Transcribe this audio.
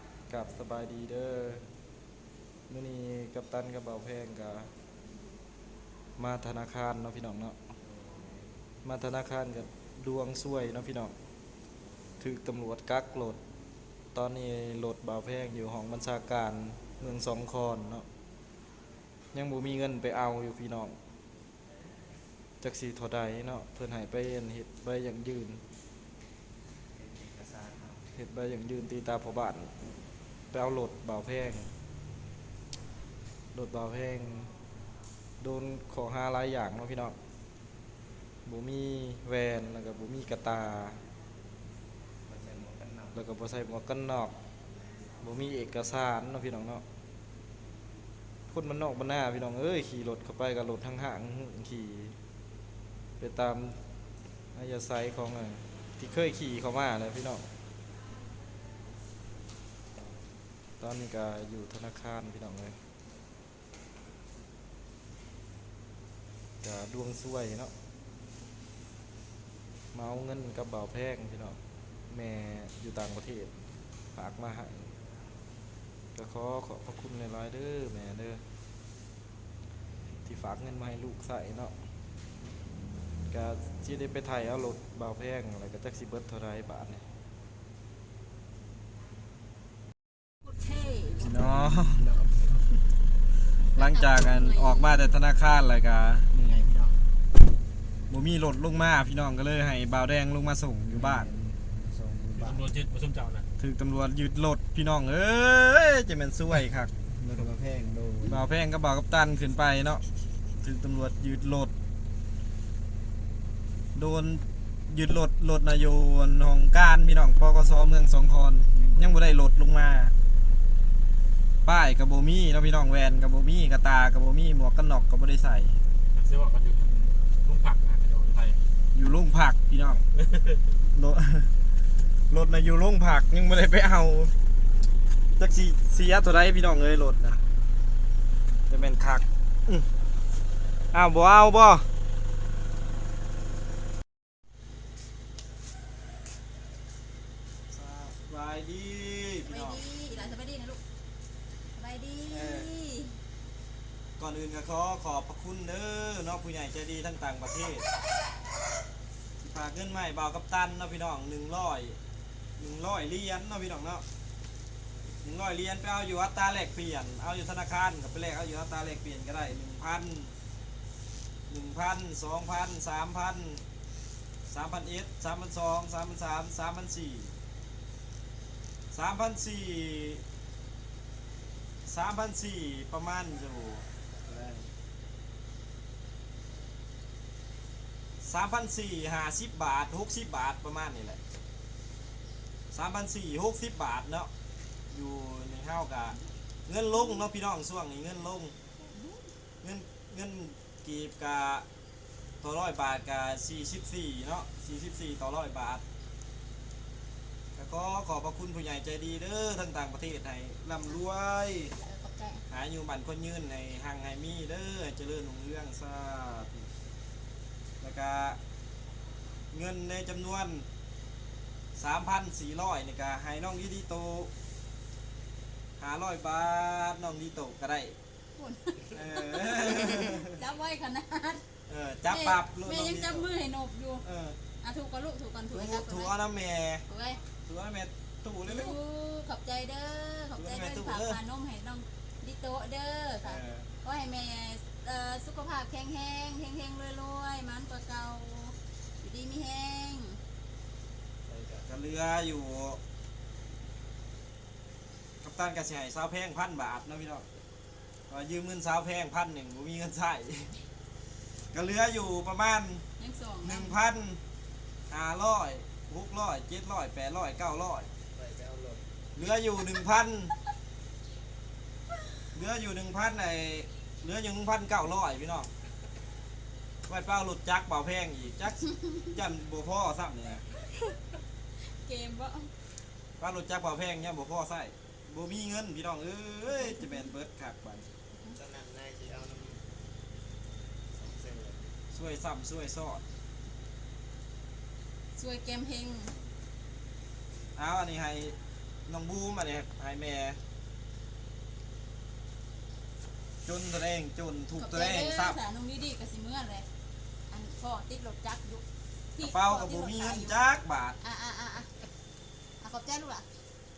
กับสบายดีเด้อมื้อนี้กัปตันกับเบาแพงกับมาธนาคารเนาะพี่น้องเนาะมาธนาคารกับดวงซวยเนาะพี่น้องถูกตำรวจกักรถตอนนี้รถเบาแพงอยู่ห้องบัญชาการเมืองสองคอนเนาะยังบ่มีเงินไปเอาอยู่พี่น้องจักสีเท่าใดเนาะเพิ่นให้ไปเฮ็ดใบอย่างยืน เอกสารครับ เห็ดใบอย่างยืนตีตาพอบานไปเอาโหลดเบาแพงโหลดเบาแพงโดนขอหาหลายอย่างเนาะพี่น้องบุมีแวนแล้วก็บุมีกระตา แล้วก็บ่ใส่หมวกกันนอกบุมีเอกสารเนาะพี่น้องเนาะคนมันนอกมันหน้าพี่น้องเอ้ยขี่รถเข้าไปกับรถทั้งห่างขี่ไปตามอายาไซของอที่เคยขี่เข้ามาเลยพี่น้อง ตอนนี้ก็อยู่ธนาคารพี่น้องเลยจะดวงซวยเนาะเมาเงินกับเบาแพงพี่น้องแม่อยู่ต่างประเทศฝากมาให้ก็ขอขอบพระคุณในร้ายๆเด้อแม่เด้อที่ฝากเงินมาให้ลูกใส่เนาะก็ที่ได้ไปไทยเอารถเบาแพงอะไรก็จักสิเบิร์ดเท่าไรบาทเนี่ย เท่ พี่น้อง หลังจากกันออกมาแต่ธนาคารอะไรกะยังไงพี่น้องบ่มีรถลงมาพี่น้องก็เลยให้บ่าวแดงลงมาส่งอยู่บ้านส่งอยู่บ้านตำรวจยึดมาส้มเจ้านะถึงตำรวจยึดรถพี่น้องเอ้ยจะแม่นซวยคักรถมาแพงดูบ่าวแพงกับบ่าวกัปตันขึ้นไปเนาะถึงตำรวจยึดรถโดนยึดรถรถนายโยนของการพี่น้องปกสเมืองสองคอนยังบ่ได้รถลงมา ป้ายกับโบมี่เนาะพี่น้องแวนกับโบมี่กระตากับโบมี่หมวกกันน็อกกับบ่ได้ใส่เสื้อว่าก็อยู่ลุงผักนะเดี๋ยวไทยอยู่โรงผักพี่น้องรถรถนะอยู่โรงผักยังไม่ได้ไปเอาจักสีเสียเท่าไรพี่น้องเอ้ยรถนะจะเป็นคักอื้ออ้าวบ่เอาบ่สบายดี ส พี่ บาย น้อง ดีหลานสบายดีนะลูกสบายดี เออ ก่อนอื่นก็ขอขอบพระ คุณเด้อเนาะผู้ใหญ่ใจดีทั้งต่างประเทศฝากเงินใหม่บ่าวกับตันเนาะพี่น้องหนึ่งร้อยหนึ่งร้อยเหรียญเนาะพี่น้องเนาะหนึ่งร้อยเหรียญไปเอาอยู่อัตราแลกเปลี่ยน เอาอยู่ธนาคารกับไปแลกเอาอยู่อัตราแลกเปลี่ยนก็ได้หนึ่งพันหนึ่งพันสองพันสามพันสามพันเอสสามพันสองสามพันสามสามพันสี่สามพันสี่สามพันสี่ประมาณอยู่ สามพันสี่ห้าสิบบาทหกสิบบาทประมาณนี้แหละสามพันสี่หกสิบบาทเนาะอยู่ในห้าวกะเงินลงเนาะพี่น้องช่วงนี้เงินลงเงินเงินกีบกะต่อร้อยบาทกะสี่สิบสี่เนาะสี่สิบสี่ต่อร้อยบาทแล้วก็ขอบพระคุณผู้ใหญ่ใจดีเด้อทั้งต่างประเทศให้ร่ำรวยเออขอบใจหาอยู่บันคนยืนในห่างไฮมีเด้อเจริญรุ่งเรื่องซาธุ แล้วก็เงินในจำนวน 3,400นี่ก็ให้น้องดีดีโต500บาทน้องดีโตก็ได้คุณเออจับไว้ขนาดเออจับปรับแม่ยังจับมือให้นบอยู่เอออะถูกก่อนลูกถูกก่อนถูถูกกไอ้ครับถูถูกกเอาน้ำแม่ถูกไอ้ถูกเอาน้ำแม่ตู่เร็วขอบใจเด้อขอบใจถูกไว้เด้อถูกฝากเด้อพานมให้น้องดิโตะเด้อๆเอค่ะอ ก็ให้แม่เอ่อ สุขภาพแข็งแรงแข็งแรงรวยๆมันกว่าเก่าอยู่ดีมีแห้งก็เหลืออยู่ กัปตันกระเสียสาวแพงพันบาทเนาะพี่น้องก็ยืมเงินสาวแพงพันหนึ่งบ่มีเงินใช้ก็เหลืออยู่ประมาณยังสองหนึ่งนำพันห้าร้อยหกร้อยเจ็ดร้อยแปดร้อยเก้าร้อยไปไปเอารถเหลืออยู่หนึ่งพันเหลืออยู่หนึ่งพันไอ เหลืออยู่หนึ่งพันเก้าร้อยพี่น้องไว้เป้าหลุดจักเป่าแพงอีกจักยันบัวพ่อซ้ำเนี่ยเกมบ่ป้าหลุดจักเป่าแพงเนี่ยบัวพ่อใส่บัมีเงินพี่น้องเอ้ยจะเป็นเบิร์ดขักบันตอนนั้นนายจะเอาน้ำสองเส้นเลยช่วยซ้ำช่วยซอดสวยเกมเฮงเอาอันนี้ให้น้องบูมอันนี้ให้แม่ จนตัวเองจนถูกตัวเองซับสานุ่งดีๆกับสิเมื่อเลยอันพ่อติดรถจักรอยู่กระเป๋ากับบูมีเงินจักบาทอะอะอะอะอะขอบใจลูกล่ะ